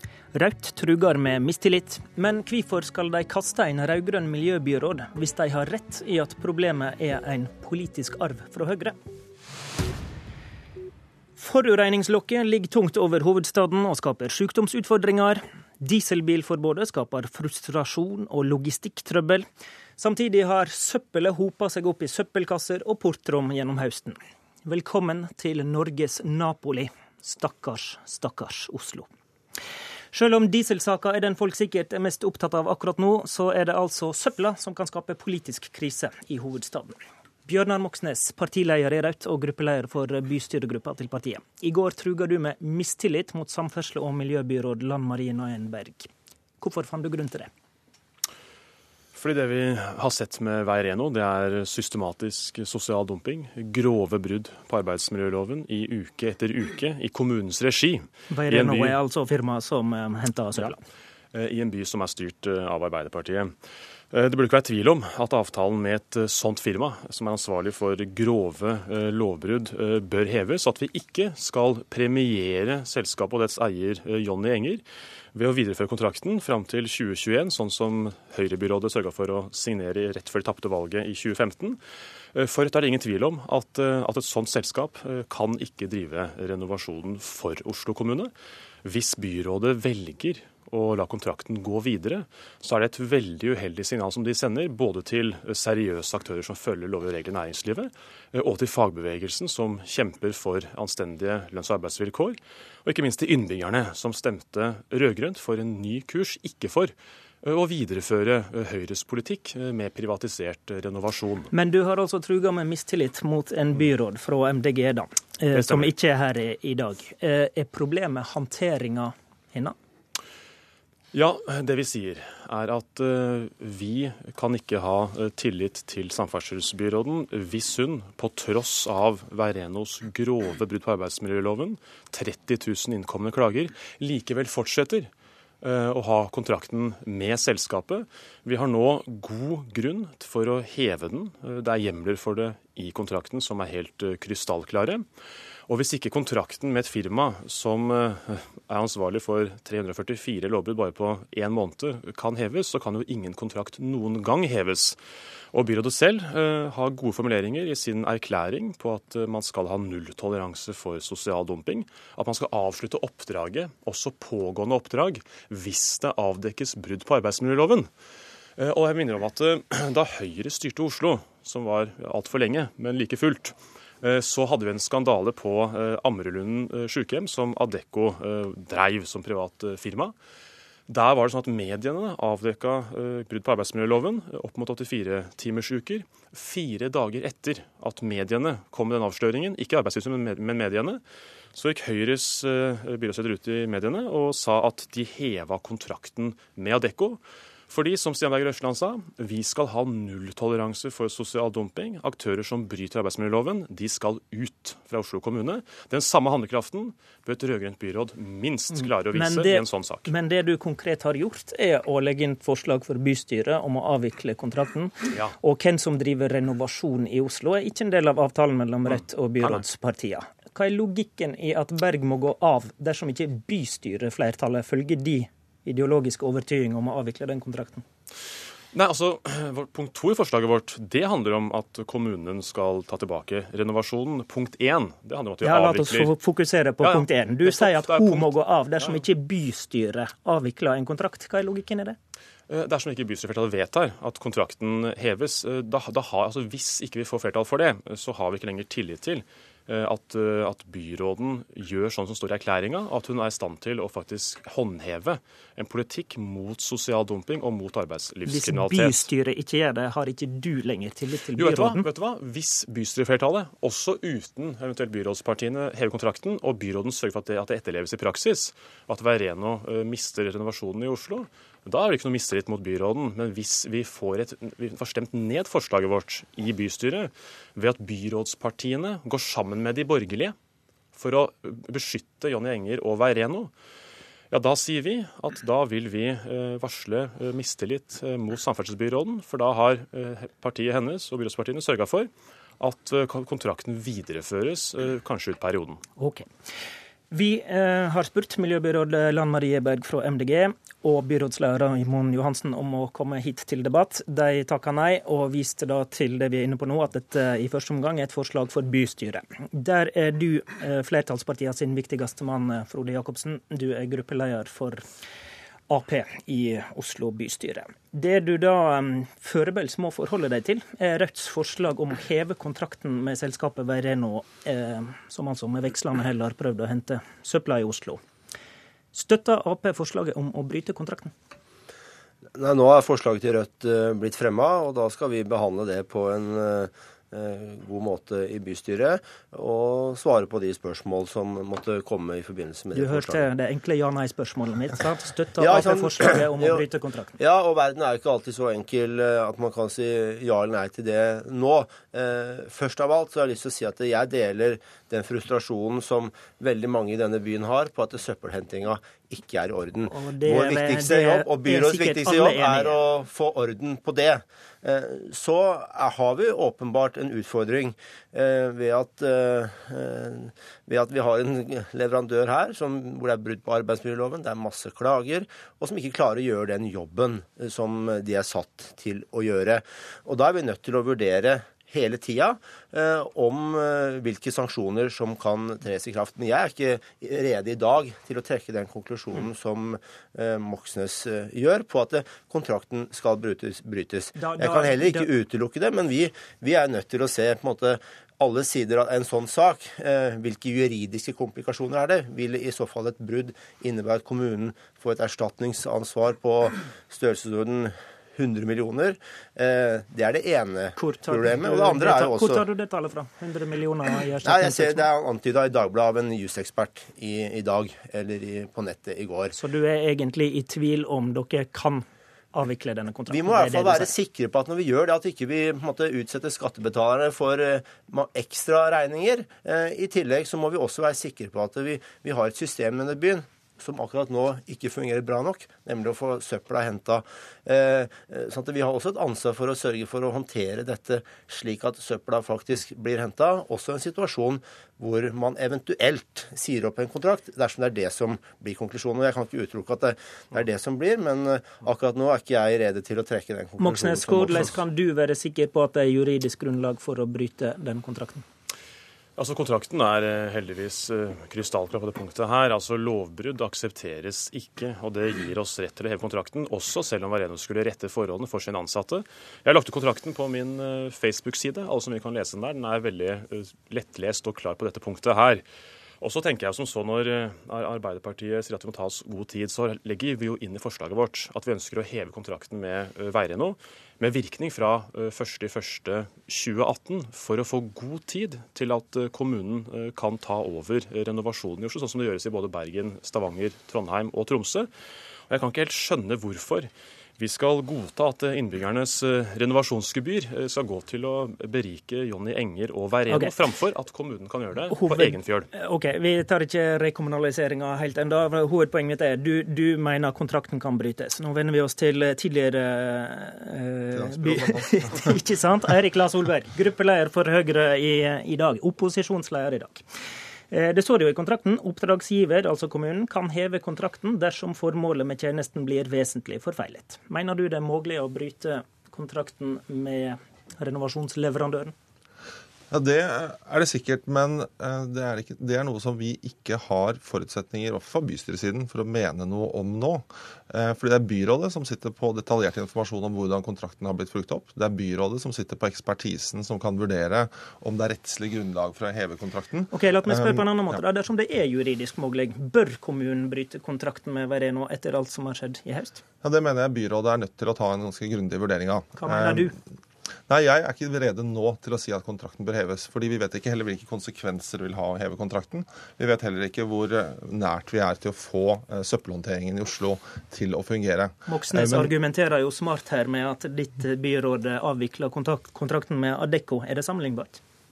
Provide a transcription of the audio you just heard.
Rødt truger med mistillit, men hvorfor skal de kaste en rød-grønn miljøbyråd hvis de har rett i at problemet er en politisk arv fra Høyre? Forurenningslokket ligger tungt over hovedstaden og skaper sykdomsutfordringer. Dieselbilforbudet skaper frustrasjon og logistikktrøbbel. Samtidig har søppelet hopa seg opp i søppelkasser og portrom gjennom høsten. Velkommen til Norges Napoli. Stakkars, stakkars Oslo. Selv om dieselsaka er den folk sikkert er mest opptatt av akkurat nå, så er det altså søpla som kan skape politisk krise i hovedstaden. Bjørnar Moxnes, partileder i Rødt og gruppeleder for bystyregruppa til partiet. I går truga du med mistillit mot samferdsle- og miljøbyråd Lan Marie Berg. Hvorfor fant du grunn til det? Fordi det vi har sett med Veireno, det er systematisk sosial dumping. Grove brudd på arbeidsmiljøloven i uke etter uke i kommunens regi. Veireno er altså firmaet som eh, henter søpla? Ja, eh, I en by som er styrt eh, av Arbeiderpartiet. Eh, det burde ikke være tvil om at avtalen med et eh, sånt firma, som er ansvarlig for grove eh, lovbrudd, bør heves. At vi ikke skal premiere selskapet og dets eier Jonny Enger ved å videreføre kontrakten fram til 2021, sånn som Høyre-byrådet sørga for å signere rett før de tapte valget i 2015. For Rødt er det ingen tvil om at, at et sånt selskap kan ikke drive renovasjonen for Oslo kommune. Hvis byrådet velger å la kontrakten gå videre, så er det et veldig uheldig signal som de sender, både til seriøse aktører som følger lover og regler i næringslivet, eh, og til fagbevegelsen som kjemper for anstendige lønns- og arbeidsvilkår, og ikke minst til innbyggerne som stemte rød-grønt for en ny kurs, ikke for eh, å videreføre eh, Høyres politikk med privatisert renovasjon. Men du har altså truga med mistillit mot en byråd fra MDG, da, som ikke er her i dag. Er problemet håndteringa hennes? Ja, det vi sier er at uh, vi kan ikke ha uh, tillit til samferdselsbyråden hvis hun, på tross av Verenos grove brudd på arbeidsmiljøloven, 30 000 innkomne klager, likevel fortsetter uh, å ha kontrakten med selskapet. Vi har nå god grunn for å heve den. Det er hjemler for det i kontrakten som er helt krystallklare. Og hvis ikke kontrakten med et firma som eh, er ansvarlig for 344 lovbrudd bare på én måned, kan heves, så kan jo ingen kontrakt noen gang heves. Og byrådet selv uh, har gode formuleringer i sin erklæring på at uh, man skal ha nulltoleranse for sosial dumping. At man skal avslutte oppdraget, også pågående oppdrag, hvis det avdekkes brudd på arbeidsmiljøloven. Og jeg minner om at da Høyre styrte Oslo, som var altfor lenge, men like fullt, Eh, så hadde vi en skandale på eh, Ammerudlunden eh, sykehjem, som Adecco dreiv som privat firma. Der var det sånn at mediene avdekka brudd på arbeidsmiljøloven, opp mot 84-timersuker, fire dager etter at mediene kom med den avsløringen. Ikke Arbeidstilsynet, men mediene. Så gikk Høyres byrådsleder ut i mediene og sa at de heva kontrakten med Adecco. Fordi, som Stian Berger Røsland sa, vi skal ha nulltoleranse for sosial dumping. Aktører som bryter arbeidsmiljøloven, de skal ut fra Oslo kommune. Den samme handlekraften bør et rød-grønt byråd minst mm. klare å vise det, i en sånn sak. Men det du konkret har gjort, er å legge inn forslag for bystyret om å avvikle kontrakten. Ja. Og hvem som driver renovasjon i Oslo, er ikke en del av avtalen mellom Rødt og byrådspartiene. Hva er logikken i at Berg må gå av dersom ikke bystyreflertallet følger de ideologisk overtyding om å avvikle den kontrakten? Nei, altså, Punkt to i forslaget vårt det handler om at kommunen skal ta tilbake renovasjonen. Punkt én det handler om at vi ja, avvikler La oss fokusere på ja, punkt én. Du sier at hun må gå av dersom ja. ikke bystyret avvikler en kontrakt. Hva er logikken i det? Eh, dersom ikke bystyreflertallet vedtar at kontrakten heves, eh, da, da har, altså hvis ikke vi får flertall for det, så har vi ikke lenger tillit til at, eh, at, byråden gjør sånn som står i erklæringa, at hun er i stand til å faktisk håndheve en politikk mot sosial dumping og mot arbeidslivskriminalitet. Hvis bystyret ikke gjør det, har ikke du lenger tillit til byråden? Jo, vet du hva? Vet du hva? Hvis bystyreflertallet, også uten eventuelt byrådspartiene, hever kontrakten, og byråden sørger for at det, at det etterleves i praksis, at Veireno uh, mister renovasjonen i Oslo, da er det ikke noe mistillit mot byråden. Men hvis vi får, et, vi får stemt ned forslaget vårt i bystyret ved at byrådspartiene går sammen med de borgerlige for å beskytte Jonny Enger og Veireno, ja, Da sier vi at da vil vi eh, varsle mistillit eh, mot samferdselsbyråden. For da har partiet hennes og byrådspartiene sørga for at kontrakten videreføres, kanskje ut perioden. Okay. Vi eh, har spurt miljøbyråd Lan Marie Berg fra MDG og byrådsleder Imon Johansen om å komme hit til debatt. De takka nei, og viste da til det vi er inne på nå, at dette i første omgang er et forslag for bystyret. Der er du eh, flertallspartiet sin viktigste mann, Frode Jacobsen. Du er gruppeleder for Ap i Oslo bystyre. Det du da foreløpig må forholde deg til, er Rødts forslag om å heve kontrakten med selskapet Veireno, eh, som altså med vekslende hell har prøvd å hente søpla i Oslo. Støtter Ap forslaget om å bryte kontrakten? Nei, Nå er forslaget til Rødt uh, blitt fremma, og da skal vi behandle det på en Eh, god måte i bystyret og svare på de spørsmål som måtte komme i forbindelse med du det forslaget. Du hørte det enkle ja-nei-spørsmålet mitt. sant? Støtter ja, sånn, forslaget om å bryte kontrakten? Ja, og verden er jo ikke alltid så enkel eh, at man kan si ja eller nei til det nå. Eh, først av alt så har jeg lyst til å si at jeg deler den frustrasjonen som veldig mange i denne byen har på at søppelhentinga ikke er i orden. Vår viktigste jobb og byrådets viktigste jobb er å få orden på det. Eh, så har vi åpenbart en utfordring eh, ved at, eh, ved at vi har en leverandør her som, hvor det er brudd på arbeidsmiljøloven, det er masse klager, og som ikke klarer å gjøre den jobben som de er satt til å gjøre. Og Da er vi nødt til å vurdere hele tida eh, om eh, hvilke sanksjoner som kan tres i kraft. Men jeg er ikke rede i dag til å trekke den konklusjonen som eh, Moxnes gjør, på at kontrakten skal brytes. Jeg kan heller ikke utelukke det, men vi, vi er nødt til å se på en måte alle sider av en sånn sak. hvilke juridiske komplikasjoner er det? Vil i så fall et brudd innebære at kommunen får et erstatningsansvar på størrelsesorden 100 millioner. Eh, det er det ene problemet. Og det andre er jo også Hvor tar du det tallet fra? 100 millioner i Nei, jeg ser Det er antyda i Dagbladet av en jusekspert i, i dag, eller i, på nettet i går. Så du er egentlig i tvil om dere kan avvikle denne kontrakten? Vi må i hvert fall være sikre på at når vi gjør det, at ikke vi ikke utsetter skattebetalerne for uh, ekstra regninger. Uh, I tillegg så må vi også være sikre på at vi, vi har et system i denne byen som akkurat nå ikke fungerer bra nok, nemlig å få søpla henta. Eh, sånn vi har også et ansvar for å sørge for å håndtere dette slik at søpla faktisk blir henta. Også en situasjon hvor man eventuelt sier opp en kontrakt, dersom det er det som blir konklusjonen. Jeg kan ikke utelukke at det er det som blir, men eh, akkurat nå er ikke jeg rede til å trekke den konklusjonen. Moxnes, hvordan kan du være sikker på at det er juridisk grunnlag for å bryte den kontrakten? Altså Kontrakten er eh, heldigvis eh, krystallklar på det punktet her. Altså Lovbrudd aksepteres ikke, og det gir oss rett til å heve kontrakten, også selv om Vareno skulle rette forholdene for sine ansatte. Jeg har lagt ut kontrakten på min eh, Facebook-side, alle som vi kan lese den der. Den er veldig lettlest og klar på dette punktet her. Og så tenker jeg som så Når Arbeiderpartiet sier at vi må ta oss god tid, så legger vi jo inn i forslaget vårt at vi ønsker å heve kontrakten med Veireno med virkning fra 1.1.2018 eh, for å få god tid til at eh, kommunen eh, kan ta over renovasjonen i Oslo, sånn som det gjøres i både Bergen, Stavanger, Trondheim og Tromsø. Og Jeg kan ikke helt skjønne hvorfor vi skal godta at innbyggernes eh, renovasjonsgebyr eh, skal gå til å berike Jonny Enger og Veireno, okay. framfor at kommunen kan gjøre det Hoved... på egen fjøl. Ok, Vi tar ikke rekommunaliseringa helt ennå. Hovedpoenget mitt er du, du mener kontrakten kan brytes. Nå vender vi oss til eh, tidligere uh, by... Ikke sant? Eirik La Solberg, gruppeleder for Høyre i, i dag. Opposisjonsleder i dag. Eh, det står jo i kontrakten oppdragsgiver, altså kommunen, kan heve kontrakten dersom formålet med tjenesten blir vesentlig forfeilet. Mener du det er mulig å bryte kontrakten med renovasjonsleverandøren? Ja, Det er det sikkert, men eh, det er, ikke, det er, noe som vi ikke har forutsetninger fra bystyresiden for å mene noe om nå. Eh, fordi det er byrådet som sitter på detaljert informasjon om hvordan kontrakten har blitt fulgt opp. Det er byrådet som sitter på ekspertisen som kan vurdere om det er rettslig grunnlag for å heve kontrakten. Ok, La meg spørre på en annen måte. Ja. Dersom det er juridisk mulig, bør kommunen bryte kontrakten med Vereno etter alt som har skjedd i høst? Ja, Det mener jeg byrådet er nødt til å ta en ganske grundig vurdering av. Hva mener du? Nei, jeg er ikke rede nå til å si at kontrakten bør heves. fordi vi vet ikke heller hvilke konsekvenser det vil ha å heve kontrakten. Vi vet heller ikke hvor eh, nært vi er til å få uh, søppelhåndteringen i Oslo til å fungere. Moxnes uh, men... argumenterer jo smart her med at ditt byråd avvikler kontrakten med Adecco. Er det sammenlignbart?